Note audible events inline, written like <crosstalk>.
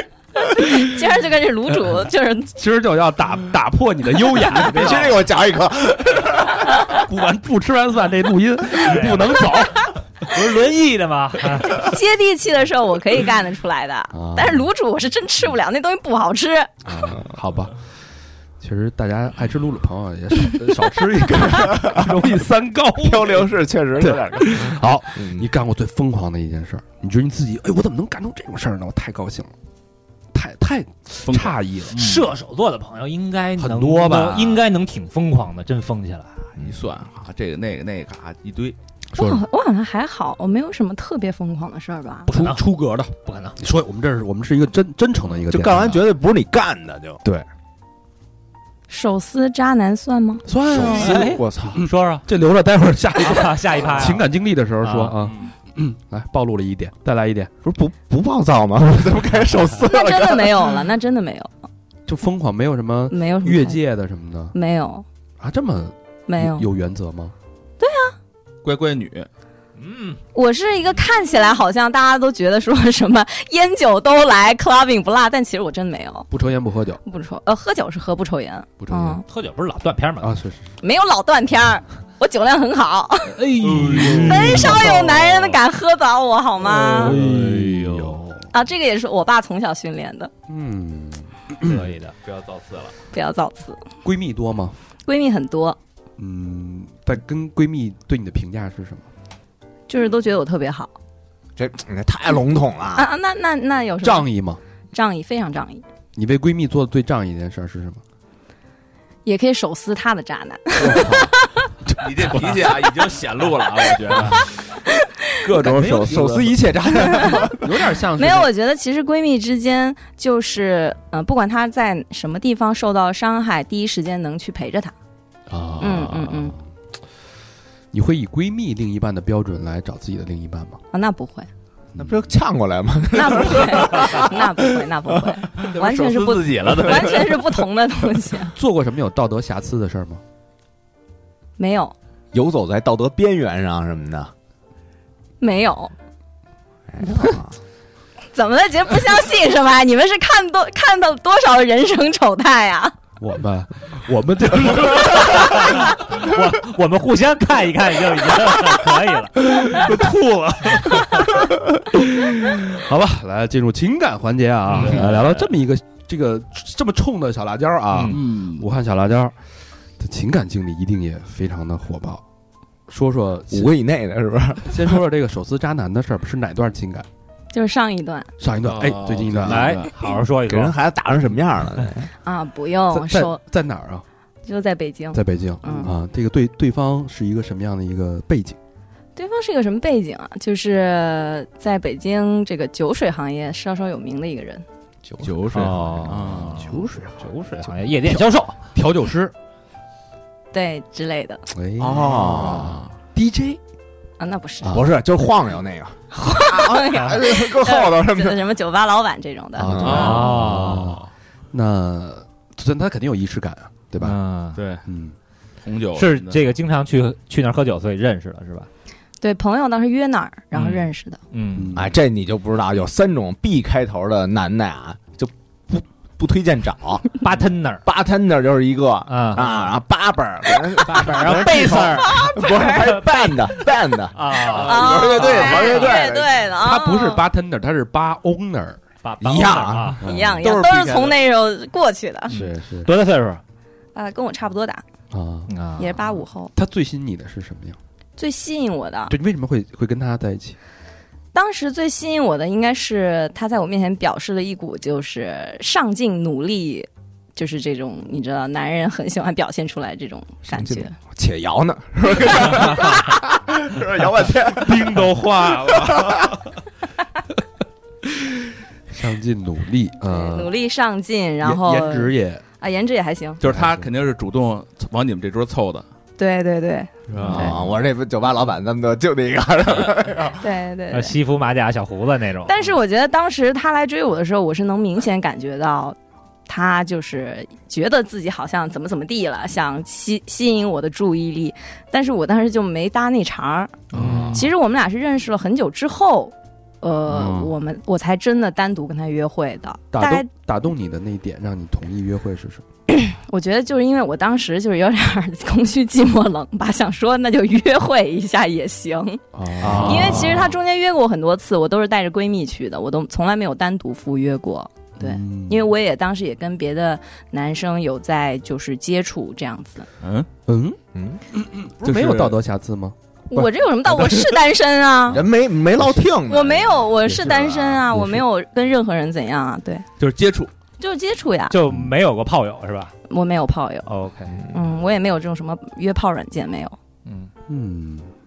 今儿就跟这卤煮就是今儿就要打打破你的优雅，必须得给我夹一颗。不完不吃完饭这录音你不能走。不是轮椅的吗？接地气的时候，我可以干得出来的。但是卤煮我是真吃不了，那东西不好吃。 <laughs> 好吧，啊其实大家爱吃卤煮朋友也少少吃一点， <laughs> 容易三高。 <laughs> 漂流是确实有点儿。好，嗯你干过最疯狂的一件事儿，你觉得你自己，哎，我怎么能干出这种事儿呢？我太高兴了，太太诧异了。 <laughs> 射手座的朋友应该能很多吧应该能挺疯狂的，真疯起来。一算啊，这个那个那个啊，一堆，我说好，我好像还好，我没有什么特别疯狂的事儿吧。出出格的，不可能，你说我们这是我们是一个真真诚的一个就电台，干完绝对不是你干的，就手撕渣男算吗？算手啊，撕，我操！哎说说啊这留着待会儿下一个下一趴呀哎 <laughs> 情感经历的时候说啊啊。嗯，来暴露了一点，再来一点，不是不不暴躁吗？ <laughs> 怎么开始手撕那真了？的没有了，那真的没有，就疯狂，没有什么没有什么越，界的什么的没有，啊，这么嗯没有。有原则吗？ <laughs> 乖乖女，嗯，我是一个看起来好像大家都觉得说什么烟酒都来，clubbing 不落，但其实我真没有，不抽烟，不喝酒，不抽呃喝酒是喝，不抽烟，不抽烟嗯，喝酒不是老断片吗？啊，是是，没有老断 <laughs> 片儿，我酒量很好，哎呦，嗯很少有男人敢喝倒我好吗？呦，啊，这个也是我爸从小训练的，嗯，可以的，不要造次了。不要造次。闺蜜多吗？闺蜜很多，嗯，但跟闺蜜对你的评价是什么？就是都觉得我特别好这这太笼统啊了。啊！那那那有什么仗义吗？仗义，非常仗义，你为闺蜜做的最仗义的一件事儿是什 <laughs> 么？也可以手撕他的渣男。你这脾气啊，已经显露了啊，我 <laughs> 觉得。各种没有手意思哎手撕一切渣男，有点啊像是没有，我觉得其实闺蜜之间就是，呃，不管她在什么地方受到伤害，第一时间能去陪着她。啊，嗯嗯嗯，你会以闺蜜另一半的标准来找自己的另一半吗？啊，那不会，那不就呛过来吗？那不会，那不会，那不 <laughs> 会，完全是不手撕自己了，完全是不同的东 <laughs> 西。做过什么有道德瑕疵的事儿吗？没有，游走在道德边缘上什么的。没有，哎呀怎么了？觉得不相信是 <laughs> 吧？你们是看多看到多少人生丑态啊呀、我们， <laughs> 我们就是我我们互相看一看就已经可以了。都吐了。 <laughs> 好吧，来进入情感环节啊，嗯来聊聊这么一个这个这么冲的小辣椒啊，嗯，武汉小辣椒的情感经历一定也非常的火爆。说说五个以内的是不是？先说说这个手撕渣男的事儿，是哪段情感？就是上一段上一段，哎，最近一段，来，好好说一给人说。孩子打成什么样嗯了？啊，不在用在手在哪儿啊？就在北京。在北京嗯啊，这个对对方是一个什么样的一个背景？对方是一个什么背景啊？就是在北京这个酒水行业稍稍有名的一个人，酒酒水哦啊，酒水好，酒水行业夜店销售，调酒师，对之类的哎哦，DJ 啊，那不是、啊不是，就是晃悠 <laughs> 那个，哎晃悠够厚道什么就的。什么酒吧老板这种的。啊哦，那但他肯定有仪式感啊，对对吧？吧？对，嗯，红酒是这个经常去去那儿喝酒，所以认识了是吧？对，朋友当时约哪儿，然后嗯认识的。嗯嗯哎，这你就不知道，有三种 B 开头的男的啊，就不不推荐找。 ，bartender 八摊的就是一个啊啊，然后八本儿，八本儿，然后贝贝斯斯儿儿不是还是 band band 啊，啊，玩乐队对玩乐队乐队的，啊他不是八 bartender，他是 bar owner，八一样啊，一样一都样，是都 PK 是从那时候过去的。嗯是是多大岁数啊，跟我差不多大，啊。啊？也是八五后。他最吸引你的是什么样？最吸引我的，对，你为什么会会跟他在一起？当时最吸引我的应该是他在我面前表示了一股就是上进努力。就是这种，你知道，男人很喜欢表现出来这种感觉。且摇呢，是吧？是吧？摇半天，冰都化了。 <laughs> 上进努力，对，努嗯，力上进，然后颜颜值也啊，颜值也还行。就是哎他肯定是主动往你们这桌凑的，对对对是啊！哎吧？我说这不酒吧老板那么多，就那个，对对啊呃，对。西服马甲、小胡子那种。 <laughs> 但是我觉得当时他来追我的时候，我是能明显感觉到，他就是觉得自己好像怎么怎么地了，想吸吸引我的注意力，但是我当时就没搭那茬儿。啊嗯其实我们俩是认识了很久之后，呃，嗯我们我才真的单独跟他约会的。大打概动打动你的那一点，让你同意约会是什么？我觉得就是因为我当时就是有点儿 <laughs> 空虚、寂寞、冷吧，想说那就约会一下也行。啊因为其实他中间约过我很多次，我都是带着闺蜜去的，我都从来没有单独赴约过。嗯对，因为我也当时也跟别的男生有在就是接触这样子。嗯，嗯，嗯，，不是没有道德瑕疵吗？不我这有什么道？我是单 <laughs> 身啊人没没落听呢，我没有，我也是是单身吧啊，也我是没有跟任何人怎样啊。对，就是接触就是接触呀，就没有过炮友是吧我没有炮友， ？OK，嗯，我也没有这种什么约炮软件没有。嗯，嗯，